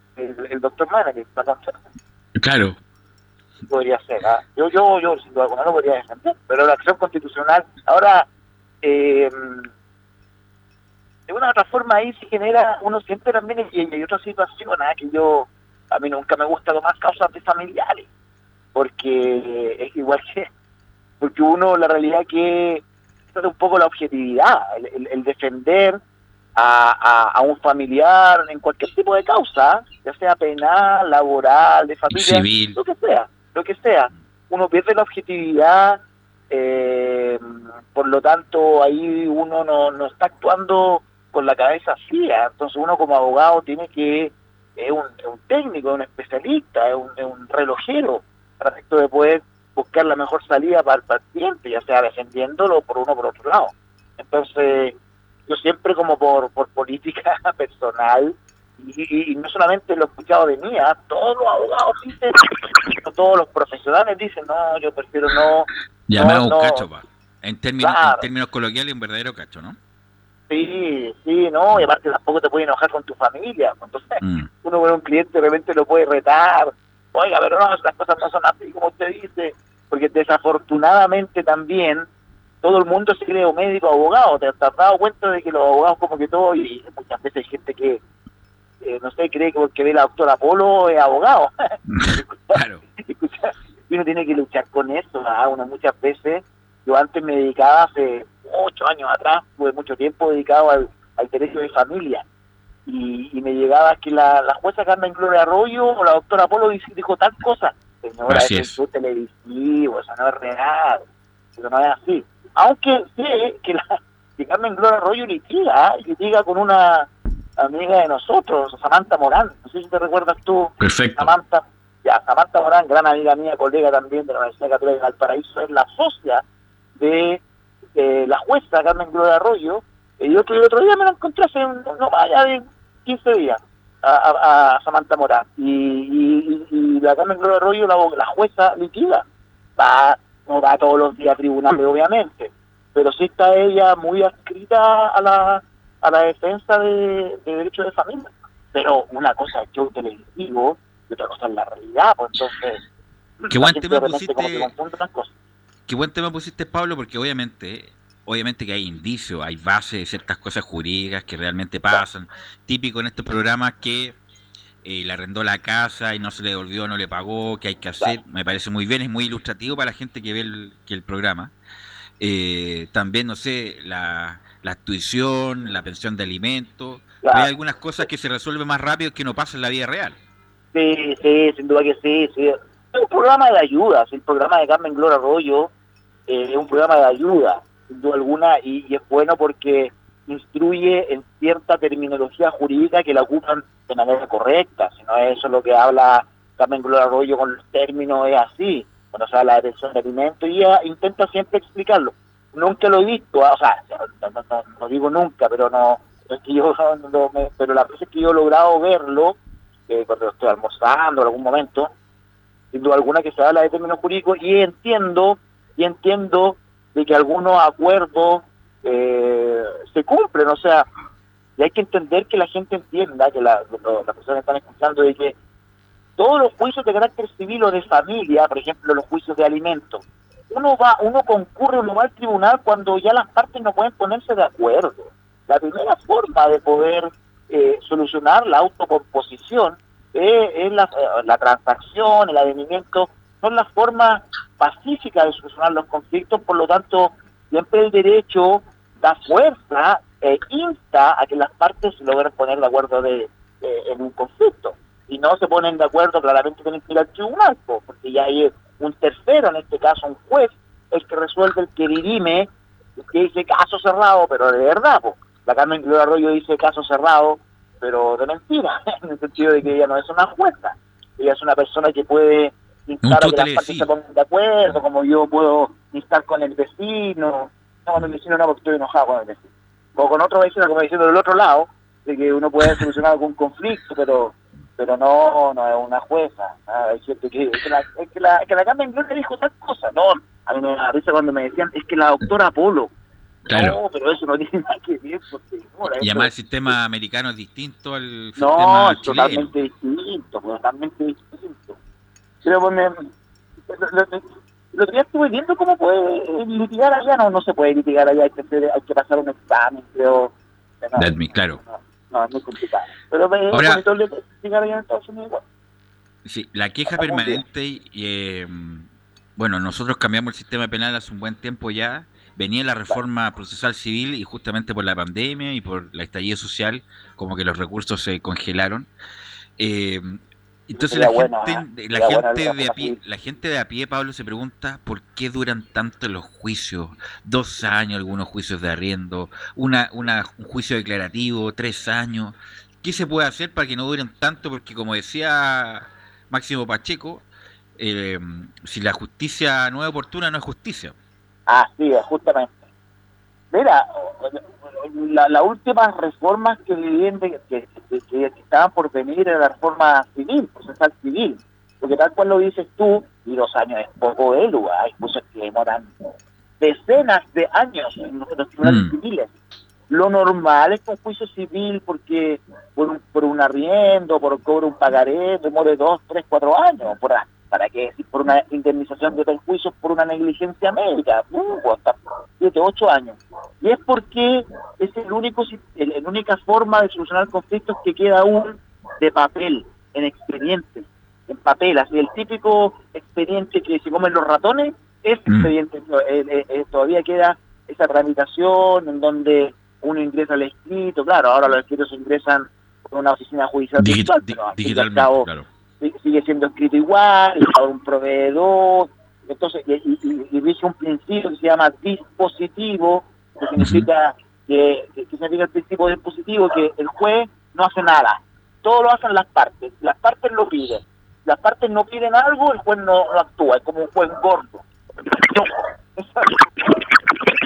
el, el doctor Mana, que está cansado. Claro. podría ser. ¿ah? Yo, yo, yo, sin duda alguna, lo podría defender, pero la acción constitucional, ahora, eh, de una u otra forma ahí se genera, uno siempre también, y hay otra situación, ¿ah? que yo, a mí nunca me gusta tomar causas de familiares, porque es igual que, porque uno, la realidad que es un poco la objetividad, el, el- el defender a, a- a un familiar en cualquier tipo de causa, ya sea penal, laboral, de familia, Civil. lo que sea, lo que sea. Uno pierde la objetividad, eh, por lo tanto ahí uno no, no está actuando con la cabeza fría, entonces uno como abogado tiene que, es un, es un técnico, es un especialista, es un, es un relojero, para efecto de poder buscar la mejor salida para el paciente, ya sea defendiéndolo por uno o por otro lado. Entonces, yo siempre como por, por política personal, y, no solamente lo he escuchado de mí, ¿ah? todos los abogados dicen, todos los profesionales dicen, no, yo prefiero no, Llamar a No, un no. cacho, pa. En términos, Claro. en términos coloquiales, un verdadero cacho, ¿no? Sí, sí, no, y aparte tampoco te puede enojar con tu familia, entonces Mm. uno con un cliente de repente lo puede retar, oiga, pero no, las cosas no son así como usted dice, porque desafortunadamente también todo el mundo se cree o médico abogado, te, has dado cuenta de que los abogados como que todo, y muchas veces hay gente que, eh, no sé, cree que porque ve la doctora Polo es abogado. Claro. Uno tiene que luchar con eso, ¿ah? uno muchas veces, yo antes me dedicaba hace ocho años atrás, tuve mucho tiempo dedicado al, al derecho de familia, y, y me llegaba que la, la jueza Carmen Gloria Arroyo o la doctora Polo dijo tal cosa, señora, Así eso es. un televisivo, eso no es real, eso no es así. Aunque sé que, la, que Carmen Gloria Arroyo litiga, ¿ah? y litiga con una amiga de nosotros, Samantha Morán, no sé si te recuerdas tú, Perfecto. Samantha, ya, Samantha Morán, gran amiga mía, colega también de la Universidad Católica de Valparaíso, es la socia de eh, la jueza Carmen Gloria Arroyo, y el otro, el otro día me la encontré hace no allá de 15 días a, a- a Samantha Morán, y, y- la Carmen Gloria Arroyo, la, la jueza litiga, va, no va todos los días a tribunales, obviamente, pero sí está ella muy adscrita a la, a la defensa de, de derechos de familia. Pero una cosa es show televisivo y otra cosa es la realidad, pues entonces... Qué buen tema como que Qué buen tema pusiste, Pablo, porque obviamente, obviamente que hay indicios, hay bases de ciertas cosas jurídicas que realmente pasan. Típico en estos programas que eh, le arrendó la casa y no se le devolvió, no le pagó, que hay que hacer. Me parece muy bien, es muy ilustrativo para la gente que ve el, que el programa. Eh, también, no sé, la, la tuición, la pensión de alimentos. Hay algunas cosas que se resuelven más rápido que no pasa en la vida real. Sí, sí, sin duda que sí, sí. Un programa de ayuda, sí, el programa de Carmen Gloria Arroyo eh, es un programa de ayuda, sin duda alguna, y, es bueno porque instruye en cierta terminología jurídica que la ocupan de manera correcta, si no eso es lo que habla Carmen Gloria Arroyo con los términos, es así, cuando se habla de pensión de alimentos, y ella intenta siempre explicarlo. Nunca lo he visto, ah, o sea, no, no- digo nunca, pero no, es que yo, me- pero las veces que yo he logrado verlo, eh, cuando estoy almorzando en algún momento, sin duda alguna que se habla de términos jurídicos y entiendo, y entiendo de que algunos acuerdos eh, se cumplen, o sea, y hay que entender que la gente entienda, que la, las personas están escuchando, de que todos los juicios de carácter civil o de familia, por ejemplo, los juicios de alimentos, uno va, uno concurre, uno va al tribunal cuando ya las partes no pueden ponerse de acuerdo. La primera forma de poder eh, solucionar la autocomposición eh, es la, eh, la transacción, el avenimiento, son las formas pacíficas de solucionar los conflictos, por lo tanto, siempre el derecho da fuerza e insta a que las partes se logren poner de acuerdo de, en un conflicto. Si no se ponen de acuerdo, claramente tienen que ir al tribunal, po, porque ya hay un tercero, en este caso un juez, el que resuelve, el que dirime, el que dice caso cerrado, pero de verdad, po. la Carmen Gloria Arroyo dice caso cerrado, pero de mentira, en el sentido de que ella no es una jueza, ella es una persona que puede instar a que las partes se pongan de acuerdo, como yo puedo instar con el vecino, no con el vecino no porque estoy enojado con el vecino, o con otro vecino como diciendo del otro lado, de que uno puede solucionar algún conflicto, pero pero no, no es una jueza. ¿ah? Hay gente que, es que la, es que la, que la Carmen Gloria dijo tal cosa. No, a mí me da risa cuando me decían, es que la doctora Apolo. Claro. No, pero eso no tiene nada que ver. Porque, no, Y además el sistema americano es distinto al no, sistema es chileno. totalmente distinto, totalmente distinto. Pero pues, me, lo, lo- que ya estuve viendo cómo puede litigar allá, no, no se puede litigar allá, hay que, hacer- hay que pasar un examen, creo. No, That claro. no, es muy complicado. Pero me Ahora- es bonito litigar allá en Estados Unidos igual. Sí, la queja permanente, y, eh, bueno, nosotros cambiamos el sistema penal hace un buen tiempo ya, venía la reforma procesal civil y justamente por la pandemia y por la estallido social, como que los recursos se congelaron. Eh, entonces la bueno, gente, ¿eh? la gente de a pie, la gente de a pie, Pablo, se pregunta por qué duran tanto los juicios, dos años algunos juicios de arriendo, una, una, un juicio declarativo, tres años. ¿Qué se puede hacer para que no duren tanto? Porque como decía Máximo Pacheco, eh, si la justicia no es oportuna, no es justicia. Así es, justamente. Mira, la- las últimas reformas que que, que- que estaban por venir era la reforma civil, procesal civil. Porque tal cual lo dices tú, y dos años es poco de lugar, hay cosas que demoran decenas de años en los, en los tribunales Mm. civiles. Lo normal es que un juicio civil, porque por un, por un arriendo, por cobro un pagaré, demore dos, tres, cuatro años. Por, ¿Para qué decir? Por una indemnización de tal juicio por una negligencia médica. Hasta siete, ocho años. Y es porque es el único, la única forma de solucionar conflictos que queda aún de papel, en expediente, en papel. Así el típico expediente que se comen los ratones, es Mm. expediente. eh, eh, eh, todavía queda esa tramitación en donde uno ingresa al escrito. Claro, ahora los escritos ingresan por una oficina judicial Digi- virtual, pero al cabo, claro. Si- sigue siendo escrito igual, por un proveedor, entonces, y, y- rige un principio que se llama dispositivo, que significa que, que- significa el principio dispositivo, que el juez no hace nada, todo lo hacen las partes, las partes lo piden, las partes no piden algo, el juez no, no actúa, es como un juez gordo.